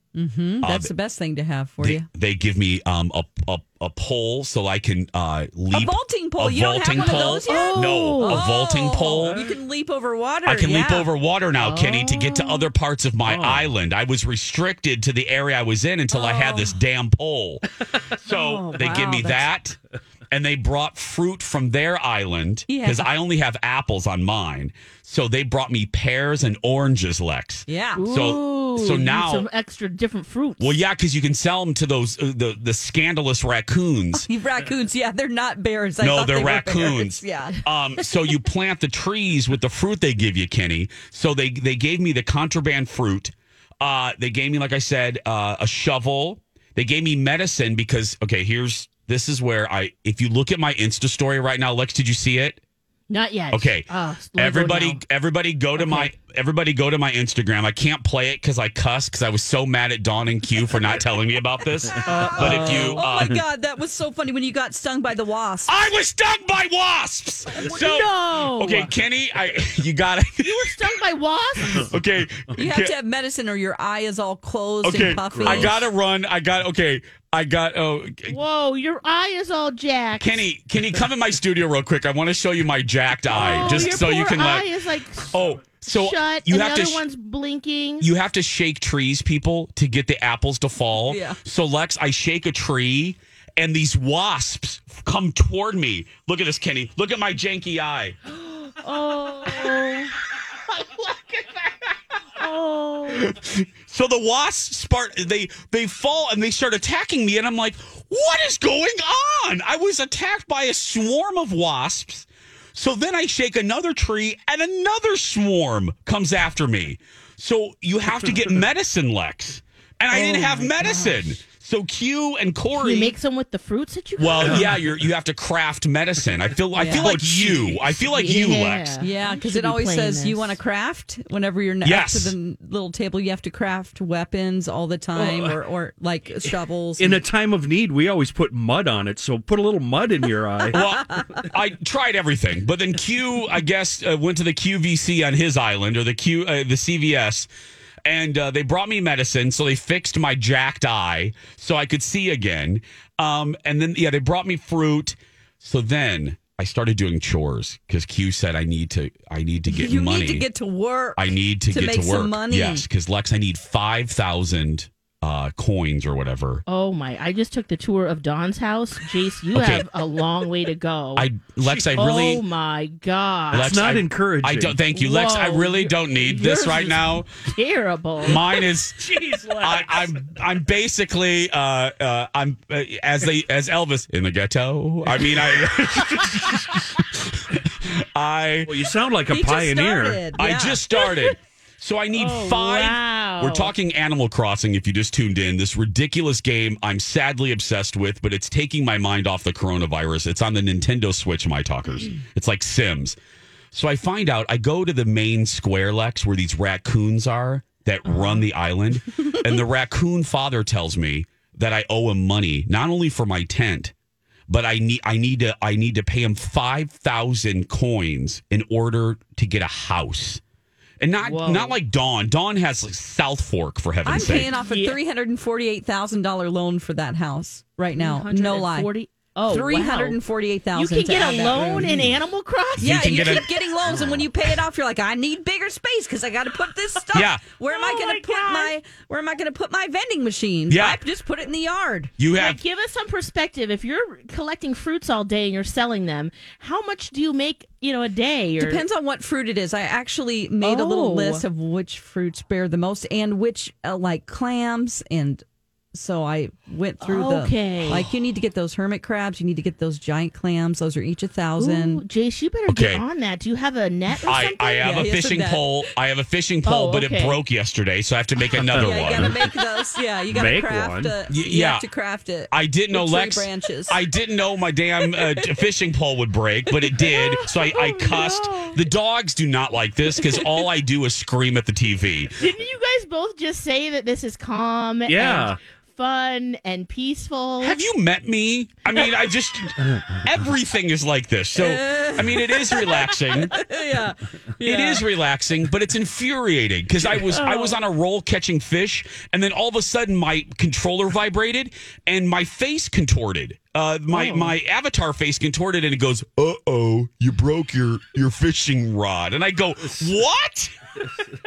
hmm Uh, That's the best thing to have for They, you. they give me um, a, a a pole so I can uh, leap. A vaulting pole. you don't have vaulting one of those yet? No, a Oh. vaulting pole. You can leap over water. I can leap yeah. Oh, over water now, Kenny, to get to other parts of my island. I was restricted to the area I was in until I had this damn pole. So Oh, they give wow, me that's- that, and they brought fruit from their island Yeah. because I only have apples on mine. So they brought me pears and oranges, Lex. Yeah. So Ooh, so you need now some extra different fruits. well, yeah, because you can sell them to those uh, the the scandalous raccoons. You raccoons, yeah, they're not bears. I No, thought they're they were raccoons. bears. Yeah. Um, so you plant the trees with the fruit they give you, Kenny. So they they gave me the contraband fruit. Uh, they gave me, like I said, uh, a shovel. They gave me medicine because okay, here's this is where I. If you look at my Insta story right now, Lex, did you see it? Not yet. Okay. Ah, let me go Everybody, now. everybody, go to my everybody go to my Instagram. I can't play it because I cuss because I was so mad at Dawn and Q for not telling me about this. But if you, uh, um, Ah, Oh my God, that was so funny when you got stung by the wasp. I was stung by wasps. So No! okay, Kenny, I you gotta You were stung by wasps? okay. You have to have medicine or your eye is all closed okay, and puffy. I gotta run. I got okay. I got oh Whoa, your eye is all jacked. Kenny, Kenny, come in my studio real quick. I want to show you my jacked eye, Oh, just your so poor you can eye let. is like Oh, so shut. you and have the to other sh- one's blinking. you have to shake trees, people, to get the apples to fall. Yeah. So Lex, I shake a tree, and these wasps come toward me. Look at this, Kenny. Look at my janky eye. oh. oh. So the wasps spark they they fall and they start attacking me and I'm like, "What is going on? I was attacked by a swarm of wasps." So then I shake another tree and another swarm comes after me. So you have to get medicine, Lex. And I didn't have medicine. So Q and Corey You make some with the fruits that you well, yeah, you're, you have to craft medicine. I feel I Yeah. feel like you. I feel like you, Yeah. Lex. Oh, Yeah, You because should it be always playing says you this. want to craft whenever you're next Yes. to the little table. You have to craft weapons all the time, or, or like shovels. In a time of need, we always put mud on it. So put a little mud in your eye. well, I tried everything, but then Q, I guess, uh, went to the QVC on his island or the Q, uh, the CVS, and uh, they brought me medicine, so they fixed my jacked eye so I could see again. Um, and then yeah, they brought me fruit. So then I started doing chores because Q said I need to, I need to get you money. need to get to work. I need to, to get make to some work. money. Yes, because Lex, I need five thousand uh, coins or whatever. Oh my! I just took the tour of Don's house. Jace, you Okay. have a long way to go. I Lex, I really. Oh my god! Lex, That's not I- encouraging. I don't thank you, Lex. I Whoa. really don't need this Yours right is now. Terrible. Mine is. I, I'm I'm basically uh, uh, I'm uh, as they as Elvis in the ghetto. I mean I I Well, you sound like a He just pioneer. started. I Yeah. just started. So I need Oh, five. wow. We're talking Animal Crossing if you just tuned in. This ridiculous game I'm sadly obsessed with, but it's taking my mind off the coronavirus. It's on the Nintendo Switch, my talkers. It's like Sims. So I find out I go to the main square Lex where these raccoons are that Uh-huh. run the island, and the raccoon father tells me that I owe him money not only for my tent, but I need I need to I need to pay him five thousand coins in order to get a house, and not not like Dawn. Dawn has like South Fork for heaven's I'm sake. paying off a three hundred and forty-eight thousand dollar loan for that house right now. No lie. 340 Oh, wow. three hundred and forty-eight thousand. You can get a loan in Animal Crossing? Yeah, You can you get a- keep getting loans, and when you pay it off, you're like, I need bigger space because I got to put this stuff. Yeah. Where am I going to put Oh my Where am I going to put my vending machine? Yeah. I just put it in the yard. You Like, have give us some perspective. If you're collecting fruits all day and you're selling them, how much do you make, you know, a day? Or... Depends on what fruit it is. I actually made a Oh. little list of which fruits bear the most and which uh, like clams and so I went through Okay. the like you need to get those hermit crabs, you need to get those giant clams. Those are each a thousand. Ooh, Jace, you better Okay. get on that. Do you have a net or I, something? I have a fishing pole. I have a fishing pole, Oh, but okay. it broke yesterday, so I have to make another yeah, you one. gotta make those. Yeah, you gotta Make craft one. it. Y- You yeah. have to craft it. I didn't know with Lex. Tree branches. I didn't know my damn uh, t- fishing pole would break, but it did. So I, I Oh, cussed. The dogs do not like this because all I do is scream at the TV. Didn't you guys both just say that this is calm Yeah. and fun and peaceful? Have you met me? I mean, I just everything is like this. So I mean, it is relaxing. yeah. Oh. It is relaxing, but it's infuriating because I was I was on a roll catching fish, and then all of a sudden my controller vibrated and my face contorted. Uh, my Oh. my avatar face contorted, and it goes, "Uh oh, you broke your your fishing rod," and I go, "What?"